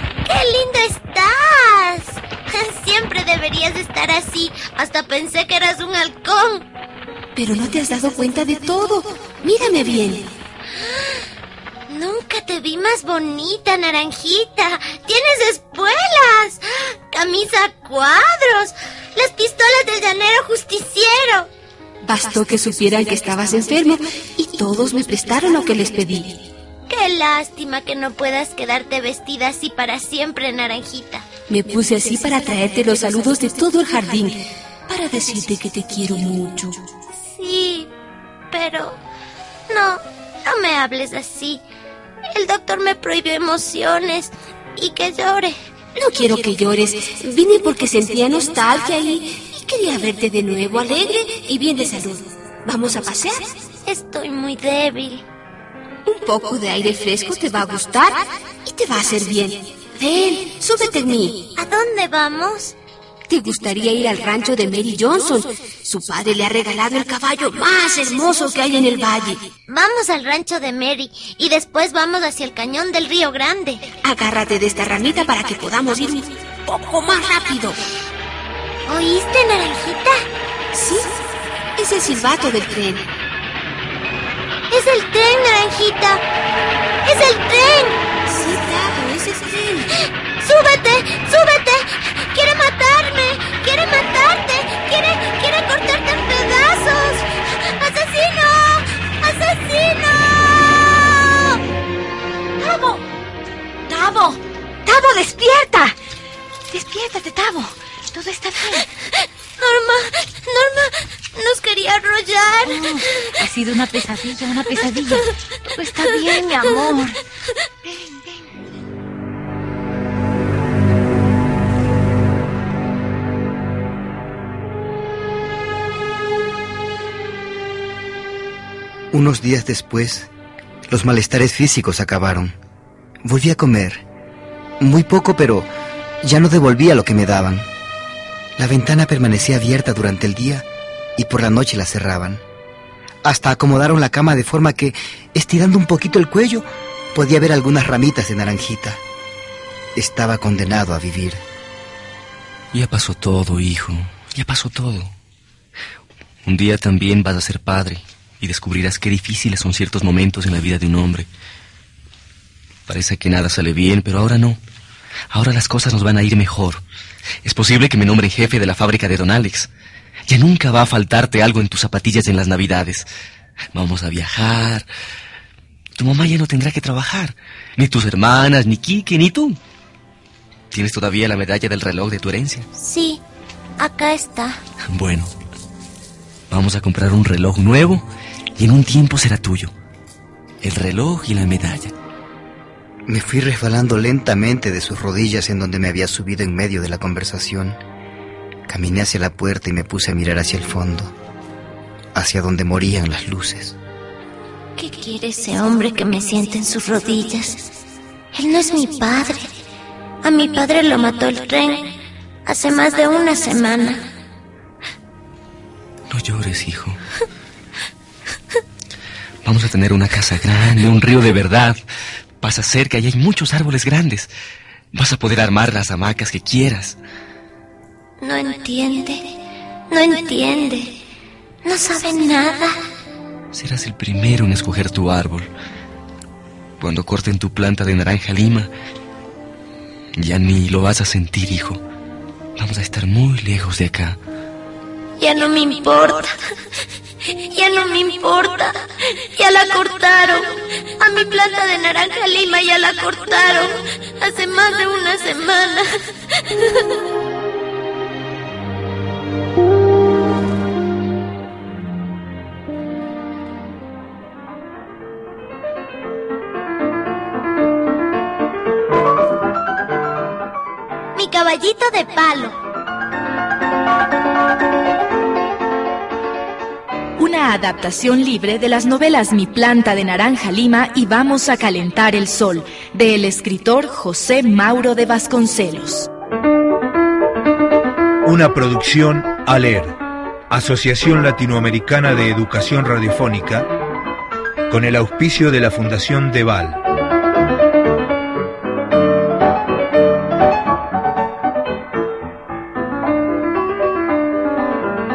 ¡Qué lindo estás! Siempre deberías estar así. Hasta pensé que eras un halcón. Pero no te has dado cuenta de todo. Mírame bien. Nunca te vi más bonita, naranjita. Tienes espuelas, camisa a cuadros, las pistolas del llanero justiciero. Bastó que supieran que estabas enfermo y todos me prestaron lo que les pedí. Qué lástima que no puedas quedarte vestida así para siempre, naranjita. Me puse así para traerte los saludos de todo el jardín, para decirte que te quiero mucho. Sí, pero no, no me hables así. El doctor me prohibió emociones y que llore. No quiero que llores. Vine porque sentía nostalgia y, y quería verte de nuevo alegre y bien de salud. ¿Vamos a pasear? Estoy muy débil. Un poco de aire fresco te va a gustar y te va a hacer bien. Ven, súbete en mí. ¿A dónde vamos? ¿Te gustaría ir al rancho de Mary Johnson? Su padre le ha regalado el caballo más hermoso que hay en el valle. Vamos al rancho de Mary y después vamos hacia el cañón del río Grande. Agárrate de esta ramita para que podamos ir un poco más rápido. ¿Oíste, Naranjita? Sí, es el silbato del tren. Es el tren, Naranjita. Es el tren. Sí, Tavo, es el tren. ¡Súbete! ¡Súbete! ¡Quiere matarme! ¡Quiere matarte! ¡Quiere, quiere cortarte en pedazos! ¡Asesino! ¡Asesino! ¡Tavo! ¡Tavo! ¡Tavo, despierta! Despiértate, Tavo. Todo está bien. Norma, Norma, nos quería arrollar. Oh, ha sido una pesadilla, una pesadilla. Todo está bien, mi amor. Unos días después, los malestares físicos acabaron. Volví a comer. Muy poco, pero ya no devolvía lo que me daban. La ventana permanecía abierta durante el día y por la noche la cerraban. Hasta acomodaron la cama de forma que, estirando un poquito el cuello, podía ver algunas ramitas de naranjita. Estaba condenado a vivir. Ya pasó todo, hijo. Ya pasó todo. Un día también vas a ser padre y descubrirás qué difíciles son ciertos momentos en la vida de un hombre. Parece que nada sale bien, pero ahora no. Ahora las cosas nos van a ir mejor. Es posible que me nombre jefe de la fábrica de Don Alex. Ya nunca va a faltarte algo en tus zapatillas en las navidades. Vamos a viajar. Tu mamá ya no tendrá que trabajar. Ni tus hermanas, ni Kike, ni tú. ¿Tienes todavía la medalla del reloj de tu herencia? Sí, acá está. Bueno, vamos a comprar un reloj nuevo y en un tiempo será tuyo. El reloj y la medalla. Me fui resbalando lentamente de sus rodillas en donde me había subido en medio de la conversación. Caminé hacia la puerta y me puse a mirar hacia el fondo, hacia donde morían las luces. ¿Qué quiere ese hombre que me siente en sus rodillas? Él no es mi padre. A mi padre lo mató el tren hace más de una semana. No llores, hijo. Vamos a tener una casa grande, un río de verdad. Pasa cerca y hay muchos árboles grandes. Vas a poder armar las hamacas que quieras. No entiende, no entiende, no sabe nada. Serás el primero en escoger tu árbol. Cuando corten tu planta de naranja lima, ya ni lo vas a sentir, hijo. Vamos a estar muy lejos de acá. Ya no me importa. Ya no me importa. Ya la cortaron. A mi planta de naranja lima ya la cortaron. Hace más de una semana. Mi caballito de palo. Adaptación libre de las novelas Mi planta de naranja lima y Vamos a calentar el sol, del escritor José Mauro de Vasconcelos. Una producción ALER, Asociación Latinoamericana de Educación Radiofónica, con el auspicio de la Fundación Deval.